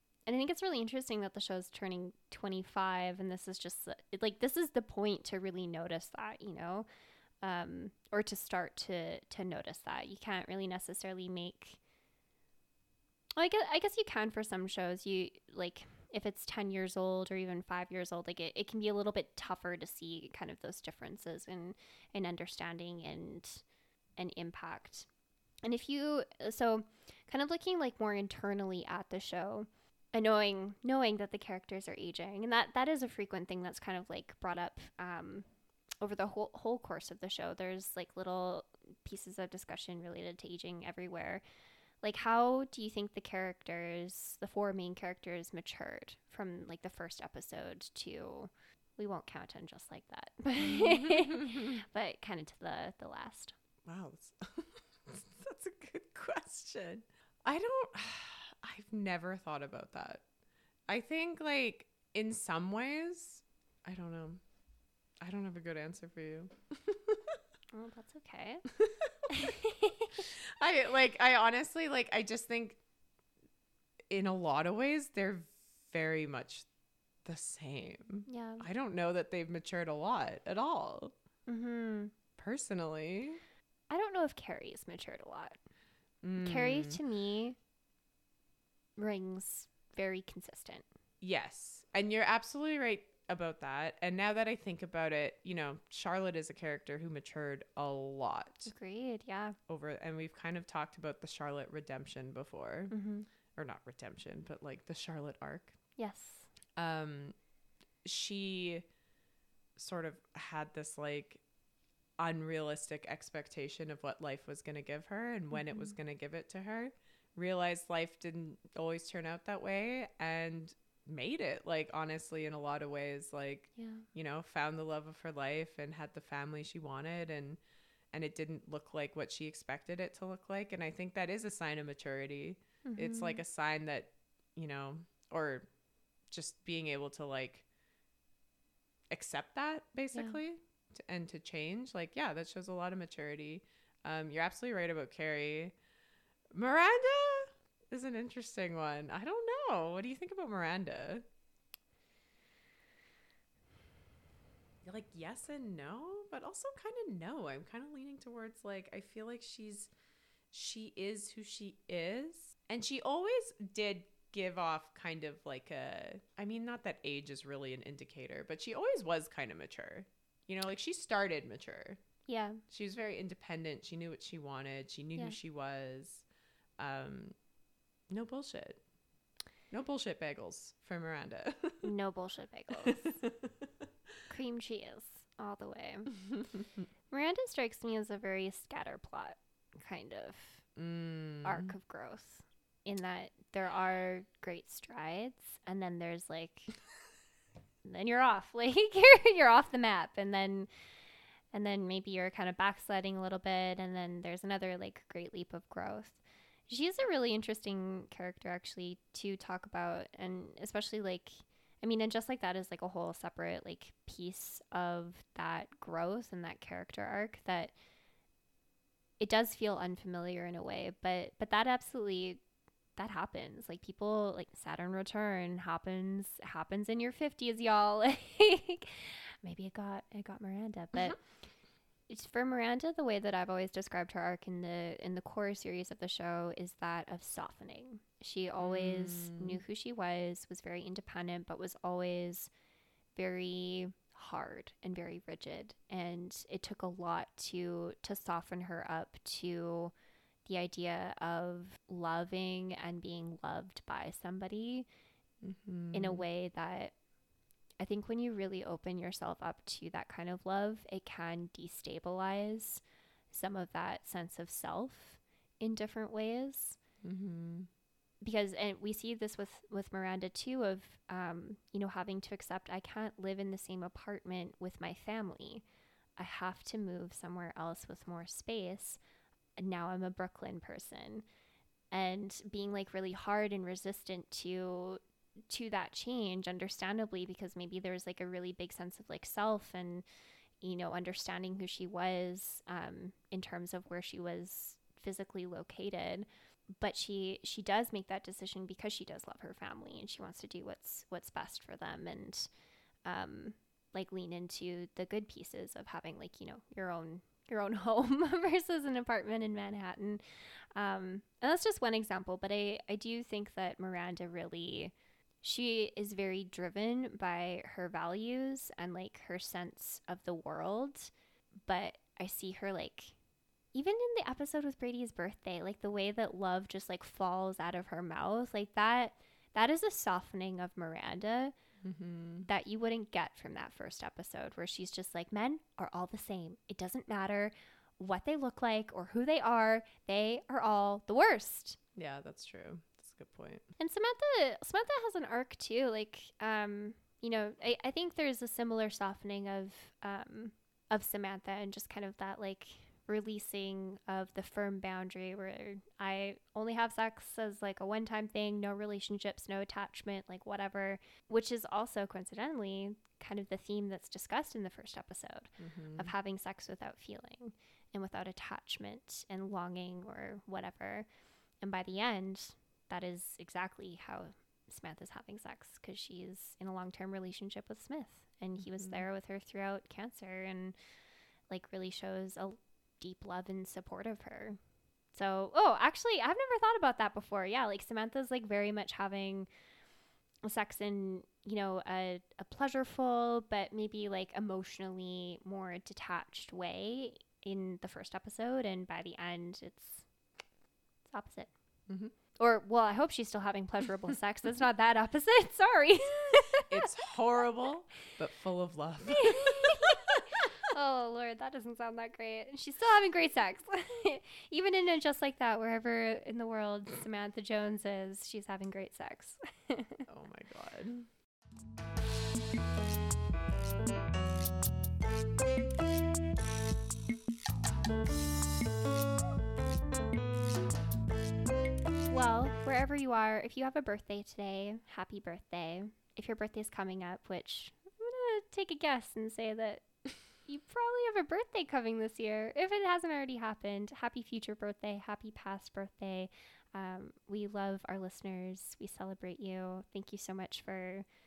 and I think it's really interesting that the show's turning 25 and this is just like this is the point to really notice that, you know, um, or to start to to notice that. You can't really necessarily make well, I guess I guess you can for some shows. You like if it's 10 years old or even 5 years old, like it, it can be a little bit tougher to see kind of those differences in in understanding and an impact. And if you so kind of looking like more internally at the show, and knowing knowing that the characters are aging and that that is a frequent thing that's kind of like brought up um, over the whole whole course of the show there's like little pieces of discussion related to aging everywhere like how do you think the characters the four main characters matured from like the first episode to we won't count on just like that but kind of to the the last Wow, that's, that's a good question. I don't. I've never thought about that. I think like in some ways, I don't know. I don't have a good answer for you. oh that's okay I like I honestly like I just think in a lot of ways they're very much the same. yeah I don't know that they've matured a lot at all. mm-hmm Personally. I don't know if Carrie's matured a lot. Carrie Mm, to me rings very consistent. Yes. And you're absolutely right about that. And now that I think about it, you know, Charlotte is a character who matured a lot Agreed. Yeah. over and we've kind of talked about the Charlotte redemption before. Mm-hmm. Or not redemption, but like the Charlotte arc. Yes. um she sort of had this like unrealistic expectation of what life was going to give her and when it was going to give it to her. Realized life didn't always turn out that way and made it like honestly in a lot of ways like Yeah. you know found the love of her life and had the family she wanted and and it didn't look like what she expected it to look like. And i think that is a sign of maturity. It's like a sign that you know or just being able to like accept that basically to, and to change like yeah that shows a lot of maturity. Um you're absolutely right about carrie. Miranda is an interesting one. I don't know what do you think about miranda? You're like yes and no but also kind of no. I'm kind of leaning towards like i feel like she's she is who she is. And she always did give off kind of like a i mean not that age is really an indicator but she always was kind of mature. You know like she started mature. Yeah. she was very independent. She knew what she wanted. She knew Yeah. who she was. Um no bullshit no bullshit bagels for miranda No bullshit bagels. Cream cheese all the way. Miranda strikes me as a very scatterplot kind of mm. arc of growth in that there are great strides and then there's like then you're off like you're you're off the map and then and then maybe you're kind of backsliding a little bit and then there's another like great leap of growth she's a really interesting character actually to talk about and especially like i mean and just like that is like a whole separate like piece of that growth and that character arc that it does feel unfamiliar in a way but but that absolutely that happens. Like people like saturn return happens happens in your 50s y'all. Like maybe it got it got miranda but it's for miranda the way that i've always described her arc in the in the core series of the show is that of softening. She always knew mm. who she was was very independent but was always very hard and very rigid. And it took a lot to to soften her up to the idea of loving and being loved by somebody in a mm-hmm. way that I think when you really open yourself up to that kind of love, it can destabilize some of that sense of self in different ways. Because, and we see this with with Miranda too, of um, you know having to accept I can't live in the same apartment with my family. I have to move somewhere else with more space. And now I'm a Brooklyn person, and being like really hard and resistant to to that change understandably because maybe there's like a really big sense of like self and you know understanding who she was um, in terms of where she was physically located. But she she does make that decision because she does love her family and she wants to do what's what's best for them and um like lean into the good pieces of having like you know your own your own home versus an apartment in Manhattan. Um and that's just one example but I I do think that Miranda really she is very driven by her values and like her sense of the world but i see her like even in the episode with brady's birthday like the way that love just like falls out of her mouth like that that is a softening of miranda mm-hmm. that you wouldn't get from that first episode where she's just like men are all the same. It doesn't matter what they look like or who they are. They are all the worst. Yeah that's true good point and Samantha Samantha has an arc too. Like, um, you know, I, I think there's a similar softening of um of Samantha and just kind of that like releasing of the firm boundary where I only have sex as like a one time thing, no relationships, no attachment, like whatever, which is also coincidentally kind of the theme that's discussed in the first episode of having sex without feeling and without attachment and longing or whatever. And by the end, that is exactly how Samantha's having sex because she's in a long term relationship with Smith. And he was mm-hmm. there with her throughout cancer and like really shows a deep love and support of her. So, oh, actually, I've never thought about that before. Yeah, like Samantha's like very much having sex in, you know, a, a pleasureful, but maybe like emotionally more detached way in the first episode. And by the end, it's, it's opposite. Mm-hmm. Or, well, I hope she's still having pleasurable sex. That's not that opposite. Sorry. it's horrible but full of love oh Lord, that doesn't sound that great. She's still having great sex, even in a just like that, wherever in the world Samantha Jones is, she's having great sex. oh my god. Well, wherever you are, if you have a birthday today, happy birthday. If your birthday's coming up, which I'm gonna take a guess and say that you probably have a birthday coming this year. If it hasn't already happened, happy future birthday, happy past birthday. Um, we love our listeners. We celebrate you. Thank you so much for